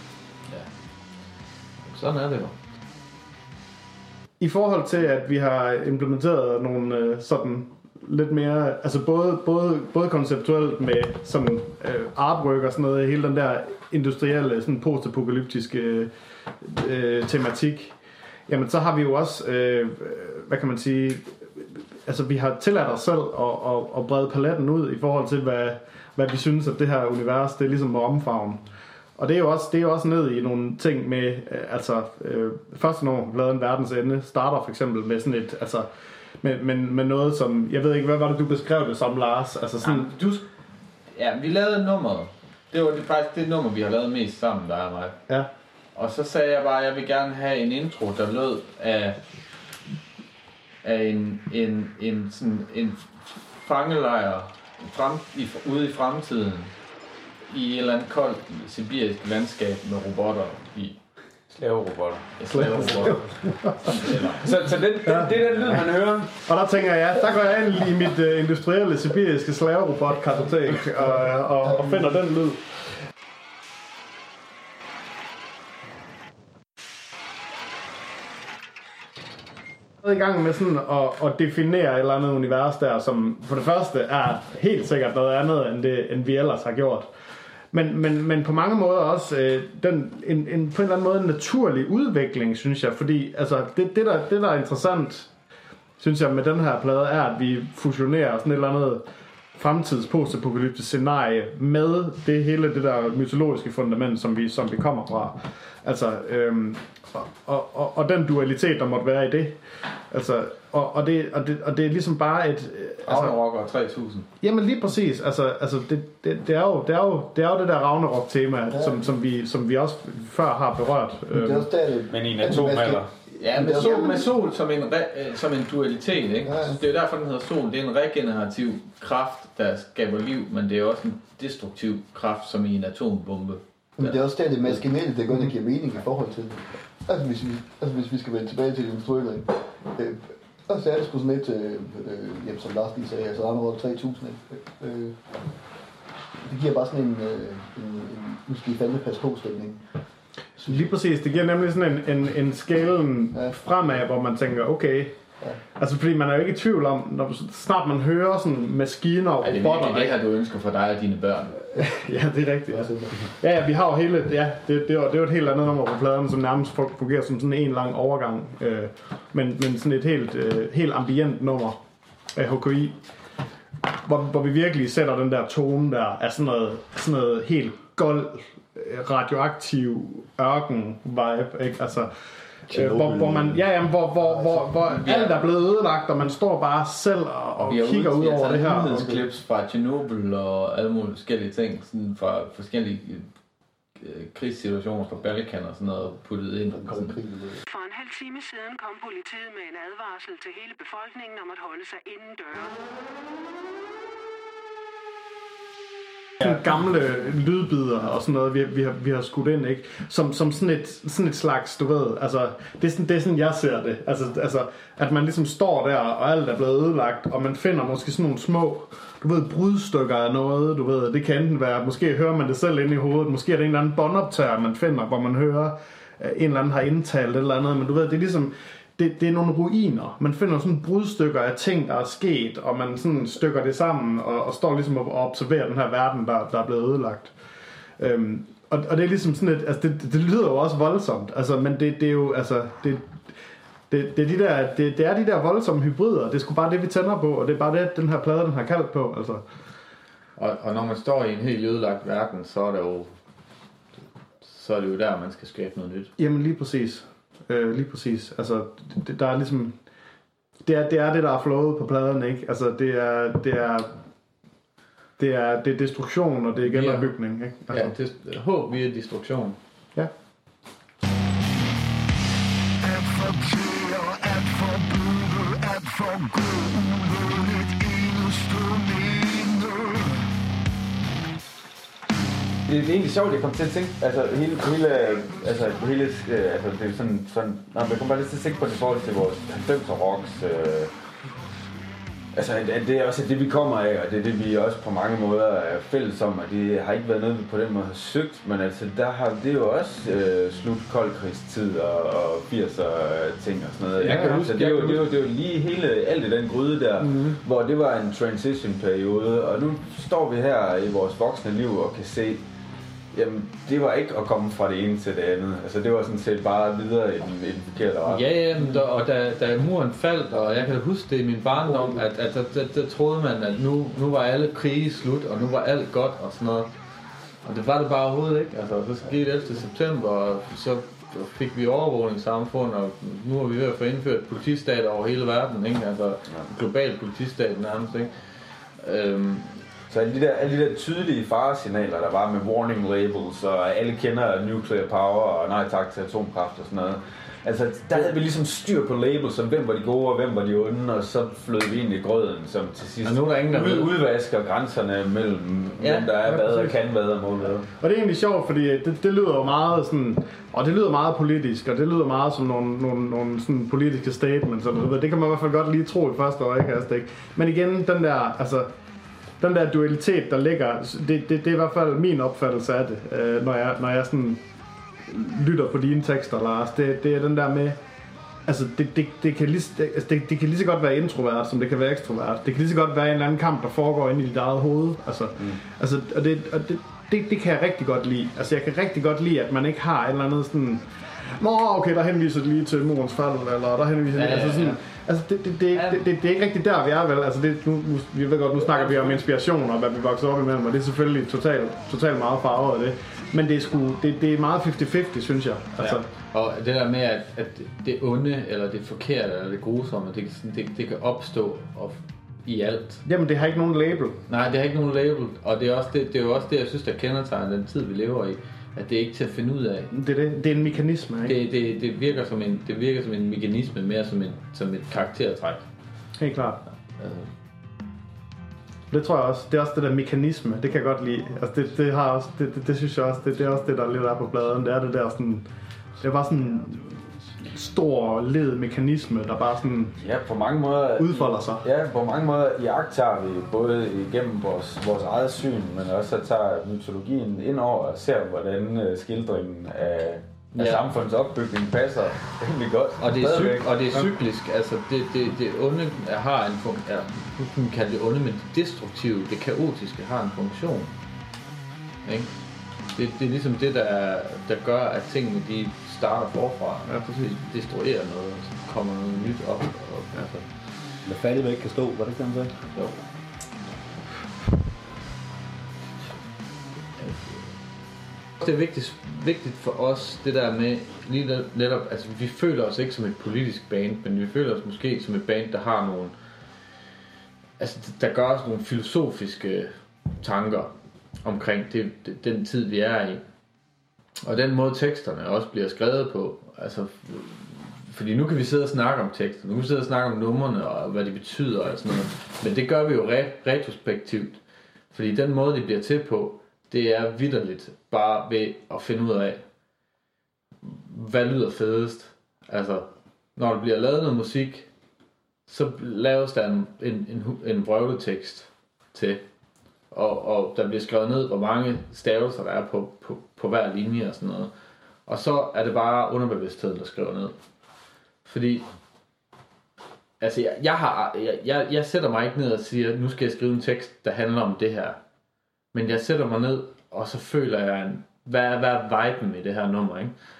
ja. Sådan er det jo. I forhold til, at vi har implementeret nogle øh, sådan lidt mere, altså både, både, både konceptuelt med sådan øh, artwork og sådan noget, hele den der industrielle, sådan postapokalyptiske øh, tematik, jamen så har vi jo også, øh, hvad kan man sige, altså vi har tilladt os selv at, at, at brede paletten ud i forhold til, hvad, hvad vi synes, at det her univers, det er ligesom må omfavne. Og det er jo også, det er jo også ned i nogle ting med, øh, altså, øh, første nummer, lavet en verdens ende, starter for eksempel med sådan et, altså, med, med, med noget som, jeg ved ikke, hvad var det, du beskrev det som, Lars? Altså sådan, Jamen, du, ja, vi lavede nummeret. Det var det, faktisk det nummer, vi har lavet mest sammen, der er mig. ja, Og så sagde jeg bare, at jeg vil gerne have en intro, der lød af, af en, en, en, sådan, en fangelejr frem, i, ude i fremtiden i et eller andet koldt sibirisk landskab med robotter i. Slaverobotter. Slaverobotter. Så, så den, den, det er den lyd, man hører. Og der tænker jeg, der går jeg ind i mit uh, industrielle sibiriske slaverobot-kartotek og, og, og finder den lyd. I gang med sådan at, at definere et eller andet univers der, som for det første er helt sikkert noget andet, end, det, end vi ellers har gjort. Men, men, men på mange måder også øh, den, en, en, på en eller anden måde en naturlig udvikling, synes jeg. Fordi altså, det, det, der, det, der er interessant, synes jeg, med den her plade, er, at vi fusionerer sådan et eller andet fremtidspostapokalyptisk scenarie med det hele det der mytologiske fundament, som vi, som vi kommer fra. Altså, øhm, og, og, og, og den dualitet, der måtte være i det. Altså, og, og, det, og, det, og det er ligesom bare et... øh, Altså, Ragnarok og 3000. Jamen lige præcis. Altså, altså det, det, det, er jo, det, er jo, det er jo det der Ragnarok-tema, ja. som, som, vi, som vi også før har berørt. Det er Øhm, også der, det, Men i en atomalder. Ja, med sol, med sol som en, re, øh, som en dualitet, ikke? Ja. Det er jo derfor, den hedder sol. Det er en regenerativ kraft, der skaber liv, men det er også en destruktiv kraft, som i en atombombe. Men det er også der, det maskinelle, det gør, det giver mening i forhold til det. Altså hvis vi, altså, hvis vi skal vende tilbage til industrielle, ikke? øh, og så er det sgu sådan lidt, øh, øh, jamen, som Lars lige sagde, altså Ragnarok 3000, ikke? øh, det giver bare sådan en, øh, en, en nu skal I fandme passe på stemning. lige præcis. Det giver nemlig sådan en, en, en skalen Ja. fremad, hvor man tænker, okay... Ja. Altså, fordi man er jo ikke i tvivl om, når snart man hører sådan maskiner og Er det robotter, det her, du ønsker for dig og dine børn? Ja, det er rigtigt. Ja, ja, ja vi har jo hele... Ja, det, det, er, jo- det er jo et helt andet nummer på pladen, som nærmest fungerer som sådan en lang overgang. Øh, men, men sådan et helt, øh, helt ambient nummer af HKI. Hvor, hvor vi virkelig sætter den der tone der af sådan noget, sådan noget helt gold, øh, radioaktiv ørken-vibe, ikke? Altså, øh, hvor, hvor man, ja, jamen, hvor, hvor, hvor, hvor alt er blevet ødelagt, og man står bare selv og, og Vi har kigger ud over det her. nyhedsklips fra Tjernobyl og alle mulige forskellige ting, sådan fra forskellige øh, krigssituationer fra Balkan og sådan noget puttet ind. For en halv time siden kom politiet med en advarsel til hele befolkningen om at holde sig indendøre. Sådan gamle lydbider og sådan noget, vi, vi, har, vi har skudt ind, ikke? Som, som sådan, et, sådan et slags, du ved, altså, det er, sådan, det er sådan, jeg ser det. Altså, altså, at man ligesom står der, og alt er blevet ødelagt, og man finder måske sådan nogle små, du ved, brudstykker af noget, du ved, det kan enten være, måske hører man det selv ind i hovedet, måske er det en eller anden båndoptager, man finder, hvor man hører, øh, en eller anden har indtalt et eller andet, men du ved, det er ligesom, det, det er nogle ruiner. Man finder sådan brudstykker af ting, der er sket, og man sådan stykker det sammen, og, og står ligesom og observerer den her verden, der, der er blevet ødelagt. Øhm, og, og det er ligesom sådan et, altså det, det, det lyder jo også voldsomt, altså, men det, det er jo, altså, det, det, det, er de der, det, det er de der voldsomme hybrider, det er sgu bare det, vi tænder på, og det er bare det, den her plade, den har kaldt på, altså. Og, og når man står i en helt ødelagt verden, så er det jo så er det jo der, man skal skabe noget nyt. Jamen lige præcis. Øh, lige præcis. Altså, det, der er ligesom... Det er, det er det, der er flowet på pladen, ikke? Altså, det er... Det er det er, det er destruktion, og det er genopbygning, ikke? Altså, Ja, det, håb via destruktion. ja. At fortære, at forbyde, at uden Det er egentlig sjovt, jeg kom til at tænke, altså hele, hele, altså hele, øh, altså det er sådan, sådan, nej, jeg kom bare lidt til at tænke på det i forhold til vores 90'er rocks, øh, altså at, at det er også det, vi kommer af, og det er det, vi også på mange måder er fælles om, og det har ikke været noget, vi på den måde har søgt, men altså der har det jo også øh, slut koldkrigstid og, og 80'er ting og sådan noget. Jeg kan huske- det er jeg jo, det er jo, det er jo lige hele, alt i den gryde der, mm-hmm. hvor det var en transition periode, og nu står vi her i vores voksne liv og kan se, Jamen, det var ikke at komme fra det ene til det andet. Altså, det var sådan set bare videre i den, i den forkerte retning. Ja, ja, men der, og da, da muren faldt, og jeg kan huske det i min barndom, at, at der, der, der troede man, at nu, nu var alle krige slut, og nu var alt godt og sådan noget. Og det var det bare overhovedet ikke. Altså, så skete 11. september, og så fik vi overvågningssamfund, og nu er vi ved at få indført politistat over hele verden, ikke? Altså, global politistat nærmest, ikke? Øhm, Så alle de, der, alle de der tydelige faresignaler, der var med warning labels, og alle kender nuclear power, og nej tak til atomkraft og sådan noget. Altså, der havde vi ligesom styr på labels, om hvem var de gode og hvem var de onde, og så flød vi ind i grøden, som til sidst Og nu er der ingen, der ud, udvasker grænserne mellem, Ja, hvem der er ja, hvad og kan hvad og må hvad. Og det er egentlig sjovt, fordi det, det lyder jo meget sådan, og det lyder meget politisk, og det lyder meget som nogle, nogle, nogle sådan politiske statements, og ved, det kan man i hvert fald godt lige tro i første øjekast, ikke? Men igen, den der, altså, den der dualitet, der ligger, det, det, det er i hvert fald min opfattelse af det, øh, når, jeg, når jeg sådan lytter på dine tekster, Lars. Det, det er den der med, altså det, det, det, kan lige, det, altså, det, det kan lige så godt være introvert, som det kan være ekstrovert. Det kan lige så godt være en eller anden kamp, der foregår inde i dit eget hoved. Altså, mm. altså og det, og det, det, det kan jeg rigtig godt lide. Altså jeg kan rigtig godt lide, at man ikke har et eller andet sådan... Nå, okay, der henviser det lige til murens fald, eller der henviser Ja, ja, ja, altså sådan, ja. Altså, det, det, det, det, det, det, er ikke rigtig der, vi er vel. Altså, det, nu, nu, vi ved godt, nu snakker vi om inspiration og hvad vi voksede op imellem, og det er selvfølgelig totalt total meget farvet af det. Men det er, sgu, det, det er meget 50-50, synes jeg. Altså, Ja. Og det der med, at, at det onde, eller det forkerte, eller det grusomme, det, det, det kan opstå og, i alt. Jamen, det har ikke nogen label. Nej, det har ikke nogen label, og det er, også det, det er jo også det, jeg synes, der kendetegner den tid, vi lever i. At det er ikke til at finde ud af. Det er, det. Det er en mekanisme, ikke? Det, det, det, virker, som en, det virker som en mekanisme, mere som, en, som et karaktertræk. Helt klart. Altså, Det tror jeg også. Det er også det der mekanisme. Det kan jeg godt lide. Altså, det, det, har også, det, det, det synes jeg også, det, det er også det, der lidt er på bladen. Det er det der sådan... Det er bare sådan stor led mekanisme, der bare sådan Ja, på mange måder... udfolder sig. Ja, på mange måder jagter vi både igennem vores, vores eget syn, men også så tager mytologien ind over og ser, hvordan øh, skildringen af, af Ja. samfundets opbygning passer rimelig godt. Og det er, cyk, og det er cyklisk, altså det, det, det onde har en funktion, ja, nu kan kalde det onde, men det destruktive, det kaotiske har en funktion. Ikke? Det, det er ligesom det, der, der gør, at tingene de starter forfra. Ja, præcis. Destruerer noget, og så kommer noget nyt op. Og, altså, Hvad fattig man ikke kan stå, var det ikke sagde? jo. Det er vigtigt, vigtigt for os, det der med lige net- netop, altså vi føler os ikke som et politisk band, men vi føler os måske som et band, der har nogle, altså der gør os nogle filosofiske tanker omkring det, det, den tid, vi er i. Og den måde teksterne også bliver skrevet på, altså fordi nu kan vi sidde og snakke om tekster, nu kan vi sidde og snakke om numrene og hvad de betyder og sådan noget, men det gør vi jo re- retrospektivt. Fordi den måde, det bliver til på, det er vidderligt bare ved at finde ud af, hvad lyder fedest. Altså, når der bliver lavet noget musik, så laves der en, en, en, en vrøvletekst til, og, og der bliver skrevet ned, hvor mange stavelser der er på, på, på hver linje og sådan noget. Og så er det bare underbevidstheden, der skriver ned. Fordi, altså jeg, jeg, har, jeg, jeg, jeg sætter mig ikke ned og siger, nu skal jeg skrive en tekst, der handler om det her. Men jeg sætter mig ned, og så føler jeg, en, hvad, er, hvad er viben i det her nummer, ikke?